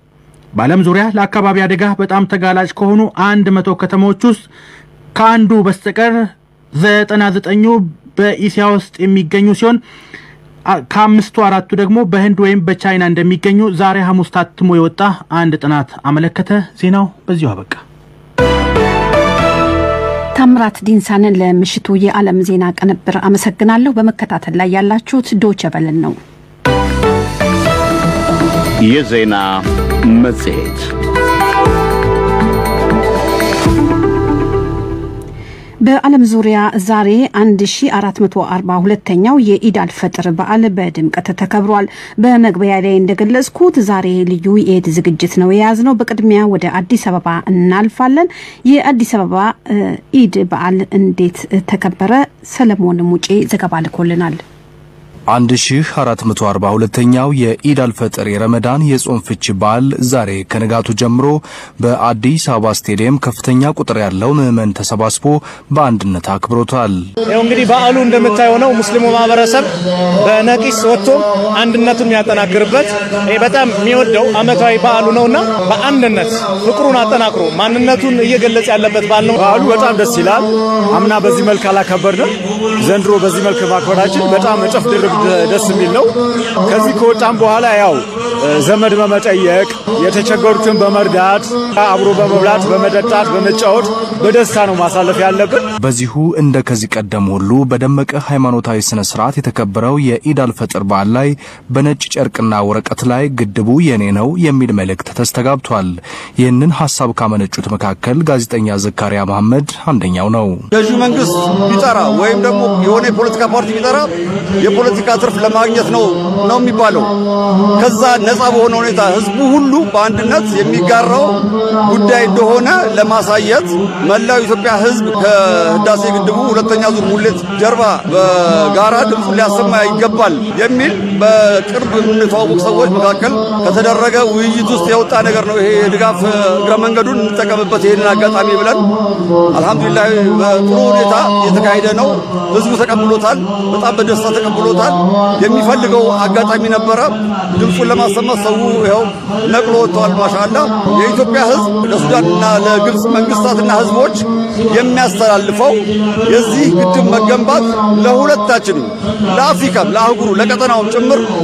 በዓለም ዙሪያ ለአካባቢ አደጋ በጣም ተጋላጭ ከሆኑ አንድ መቶ ከተሞች ውስጥ ከአንዱ በስተቀር ዘጠና ዘጠኙ በኢሲያ ውስጥ የሚገኙ ሲሆን ከአምስቱ አራቱ ደግሞ በህንድ ወይም በቻይና እንደሚገኙ ዛሬ ሐሙስ ታትሞ የወጣ አንድ ጥናት አመለከተ። ዜናው በዚሁ አበቃ። ታምራት ዲንሳንን ለምሽቱ የዓለም ዜና ቅንብር አመሰግናለሁ። በመከታተል ላይ ያላችሁት ዶቸ በልን ነው። የዜና መጽሔት በዓለም ዙሪያ ዛሬ 1442ኛው የኢድ አልፈጥር በዓል በድምቀት ተከብሯል። በመግቢያ ላይ እንደገለጽኩት ዛሬ ልዩ የኢድ ዝግጅት ነው የያዝነው። በቅድሚያ ወደ አዲስ አበባ እናልፋለን። የአዲስ አበባ ኢድ በዓል እንዴት ተከበረ? ሰለሞን ሙጬ ዘገባ ልኮልናል። 1442ኛው የኢድ አልፈጥር የረመዳን የጾም ፍቺ በዓል ዛሬ ከንጋቱ ጀምሮ በአዲስ አበባ ስቴዲየም ከፍተኛ ቁጥር ያለው ምዕመን ተሰባስቦ በአንድነት አክብሮታል። ይኸው እንግዲህ በዓሉ እንደምታየው ነው። ሙስሊሙ ማህበረሰብ በነቂስ ወጥቶ አንድነቱን የሚያጠናክርበት በጣም የሚወደው ዓመታዊ በዓሉ ነውና በአንድነት ፍቅሩን አጠናክሮ ማንነቱን እየገለጸ ያለበት በዓል ነው። በዓሉ በጣም ደስ ይላል። አምና በዚህ መልክ አላከበርንም። ዘንድሮ በዚህ መልክ ማክበራችን በጣም እጥፍ ድርብ ደስ የሚል ነው። ከዚህ ከወጣም በኋላ ያው ዘመድ በመጠየቅ የተቸገሩትን በመርዳት አብሮ በመብላት በመጠጣት በመጫወት በደስታ ነው ማሳለፍ ያለብን። በዚሁ እንደ ከዚህ ቀደም ሁሉ በደመቀ ሃይማኖታዊ ስነ ስርዓት የተከበረው የኢድ አልፈጥር በዓል ላይ በነጭ ጨርቅና ወረቀት ላይ ግድቡ የኔ ነው የሚል መልእክት ተስተጋብቷል። ይህንን ሀሳብ ካመነጩት መካከል ጋዜጠኛ ዘካሪያ መሐመድ አንደኛው ነው። ገዢው መንግስት ቢጠራ ወይም ደግሞ የሆነ የፖለቲካ ፓርቲ ቢጠራ የፖለቲካ ትርፍ ለማግኘት ነው ነው የሚባለው። ከዛ ነፃ በሆነ ሁኔታ ህዝቡ ሁሉ በአንድነት የሚጋራው ጉዳይ እንደሆነ ለማሳየት መላው ኢትዮጵያ ህዝብ ከህዳሴ ግድቡ ሁለተኛ ዙር ሙሌት ጀርባ በጋራ ድምፁን ሊያሰማ ይገባል የሚል በቅርብ የምንተዋወቅ ሰዎች መካከል ከተደረገ ውይይት ውስጥ የወጣ ነገር ነው። ይሄ የድጋፍ እግረ መንገዱን እንጠቀምበት ይሄንን አጋጣሚ ብለን አልሐምዱሊላህ በጥሩ ሁኔታ የተካሄደ ነው። ህዝቡ ተቀብሎታል። በጣም በደስታ ተቀብሎታል። የሚፈልገው አጋጣሚ ነበረ። ድምፁን ለማሰማት ሰው ይኸው ነቅሎ ወጥተዋል። ማሻአላ የኢትዮጵያ ሕዝብ ለሱዳንና ለግብፅ መንግስታትና ሕዝቦች የሚያስተላልፈው የዚህ ግድብ መገንባት ለሁለታችንም ለአፍሪካም፣ ለአህጉሩ፣ ለቀጠናውም ጭምር